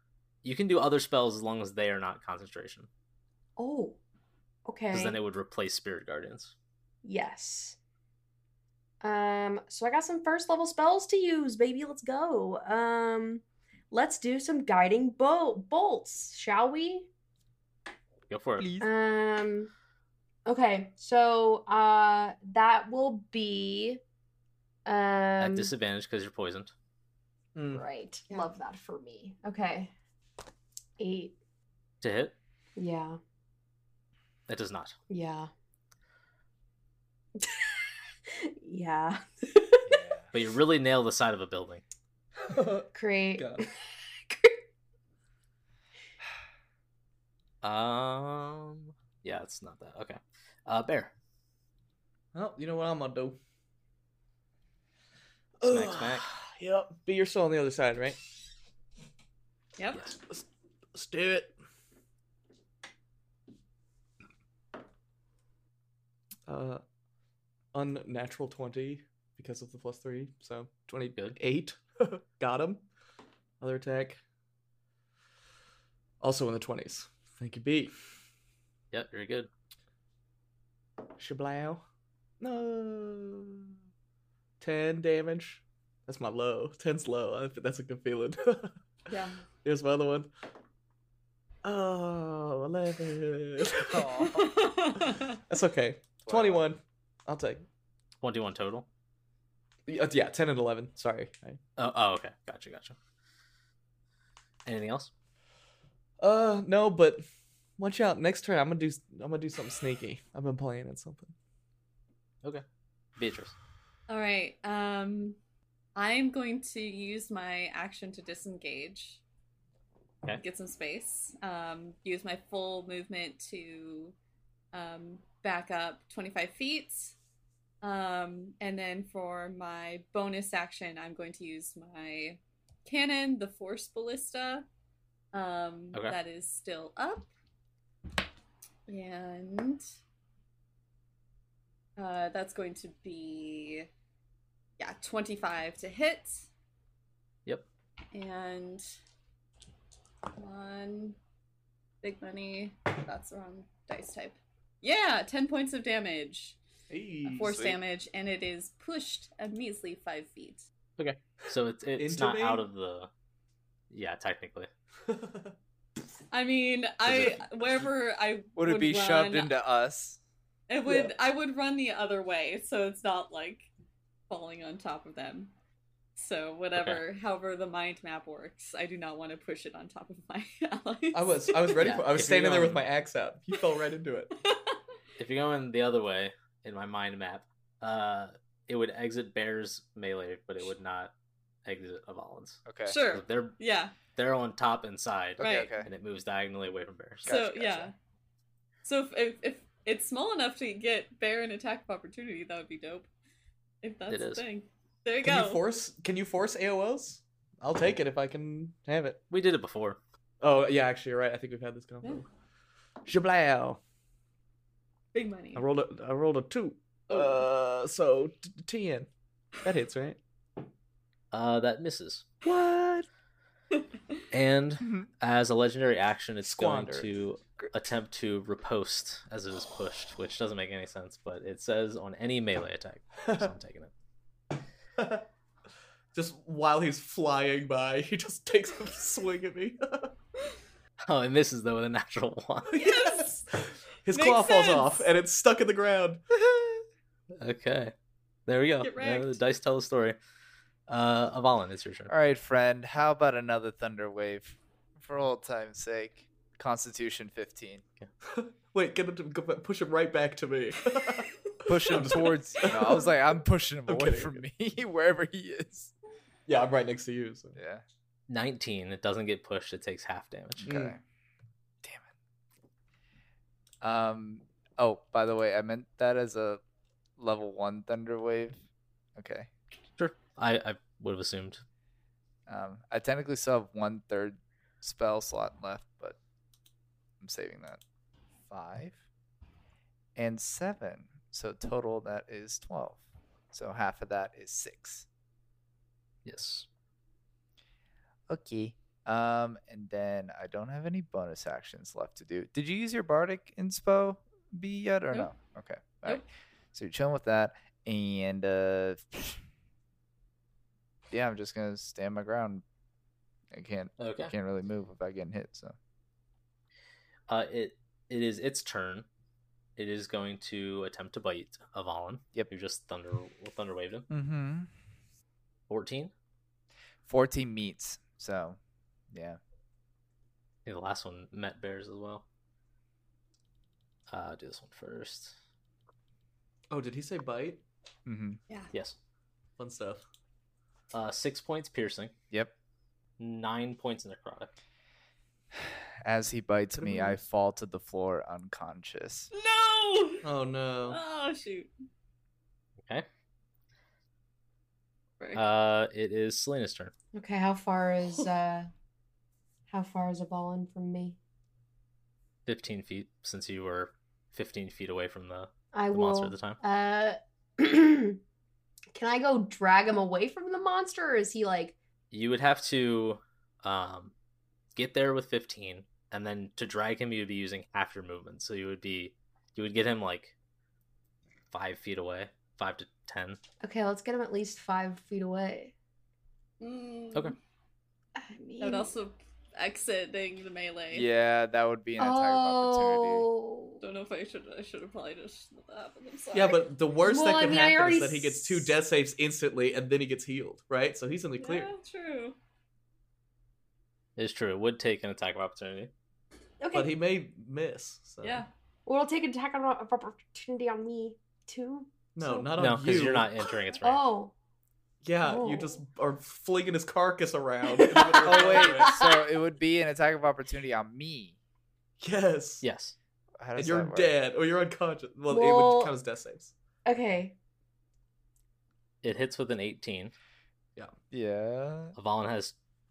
you can do other spells as long as they are not concentration Oh, okay. because then it would replace spirit guardians Yes. Um, so I got some first level spells to use, baby. Let's go. Um, let's do some guiding bolt bolts, shall we? go for it Please. Um, okay. So uh, that will be um at disadvantage because you're poisoned Mm. right. Yeah. Love that for me. Okay. eight. To hit? Yeah. That does not. Yeah. yeah. But you really nail the side of a building. Great. God. Um, yeah, it's not that. Okay. Uh, bear. Well, Oh, you know what I'm gonna do? Smack, Ugh. smack. Yep. But you're still on the other side, right? Yep. Yes. Let's, let's do it. Uh, unnatural twenty because of the plus three, so twenty-eight. Got him. Other attack. Also in the twenties. Thank you, B. Yep, you're good. Shablow. No. 10 damage. That's my low. 10's low. I think That's a good feeling. Yeah. Here's my other one. Oh, 11. Oh. That's okay. 21. I'll take. it. Twenty-one total. Yeah, Yeah, 10 and 11. Sorry. I- Oh, oh, okay. Gotcha, gotcha. Anything else? Uh, no, but watch out. Next turn, I'm gonna do. I'm gonna do something sneaky. I've been playing at something. Beatrice. All right. Um, I'm going to use my action to disengage. Okay. Get some space. Um, use my full movement to um, back up 25 feet. Um, and then for my bonus action, I'm going to use my cannon, the Force Ballista. Um, Okay. That is still up. And uh, that's going to be yeah, 25 to hit. Yep. And one big money. That's the wrong dice type. Yeah, 10 points of damage. Hey. Force sweet. damage, and it is pushed a measly five feet. So it's it's Into not me? out of the. Yeah, technically. I mean, I wherever I Would it be run, shoved into us? It would. I would run the other way, so it's not like falling on top of them. So whatever, however the mind map works, I do not want to push it on top of my allies. I was. I was ready Yeah, for. I was if you're standing there with going- my axe out. He fell right into it. If you're going the other way in my mind map, uh, it would exit Bear's melee, but it would not exit Avalon's. Okay. Sure. They're Yeah. they're on top and side, Okay. Right. Okay. and it moves diagonally away from Bear's. Gotcha, so gotcha. yeah. So if, if if it's small enough to get bear an attack of opportunity, that would be dope. If that's It the is. thing. There you Can go. you force? Can you force AOS? I'll take it if I can have it. We did it before. Oh yeah, actually, you're right. I think we've had this convo. Shablow. Big money. I rolled a. I rolled a two. Uh, so t- t- ten. That hits, right? Uh, that misses. What? And as a legendary action, it's Squander. going to attempt to repost as it is pushed, which doesn't make any sense, but it says on any melee attack. So I'm taking it. just while he's flying by, he just takes a swing at me. Oh, it misses though with a natural one. Yes! His Makes claw falls off, sense. and it's stuck in the ground. Okay. There we go. Get Now the wrecked. dice tell a story. Uh Avalon, it's your turn. All right, friend. How about another thunder wave, for old time's sake? Constitution 15. Wait, get him to go back- push him right back to me. Push him towards. you know, I was like, I'm pushing him I'm away kidding, I'm from me, wherever he is. yeah, I'm right next to you. So. Yeah. Nineteen. It doesn't get pushed, it takes half damage. Mm. Okay. Damn it. Um. Oh, by the way, I meant that as a level one thunder wave. Okay. Sure. I, I would have assumed. Um. I technically still have one third spell slot left, but I'm saving that. Five and seven. So total that is twelve. So half of that is six. Yes. Okay. Um, and then I don't have any bonus actions left to do. Did you use your bardic inspo B yet or Nope. no? Okay. All right. So you're chilling with that, and uh, yeah, I'm just gonna stand my ground. I can't. Okay. I can't really move without getting hit. So Uh it it is its turn. It is going to attempt to bite Avalon. Yep. You just thunder thunder waved him. mm-hmm. Fourteen. 14 meets. So yeah, Yeah, the last one met bears as well. Uh, do this one first. Oh, did he say bite? Mm-hmm. Yes. Fun stuff. Uh, six points piercing, Yep. nine points necrotic. As he bites me, I fall to the floor unconscious. No! Oh no. Oh shoot. Okay. Right. Uh, it is Selena's turn. Okay, how far is uh how far is a ball in from me? Fifteen feet, since you were fifteen feet away from the, I the will monster at the time. uh can I go drag him away from the monster or is he like You would have to um, get there with fifteen, and then to drag him, you would be using half your movement. So you would be, you would get him like five feet away, five to ten. okay, let's get him at least five feet away. Mm, Okay. I mean That would also exiting the melee. Yeah, that would be an attack of opportunity. oh. Don't know if I should. I should have probably just let that happen. I'm sorry. Yeah, but the worst Well, that I can mean, I happen already is that he gets two s- death saves instantly, and then he gets healed. Right, so he's in the clear. Yeah, true. It's true. It would take an attack of opportunity. Okay. But he may miss. So. Yeah. Well, I'll take an attack on of opportunity on me too. No, So- not No, on because you. you're not entering its range. Oh. Yeah, Oh. you just are flinging his carcass around. oh wait, so it would be an attack of opportunity on me. Yes. Yes. How And does you're that work? dead, or you're unconscious. Well, it Well- would count as death saves. Okay. It hits with an 18. Yeah. Avalon has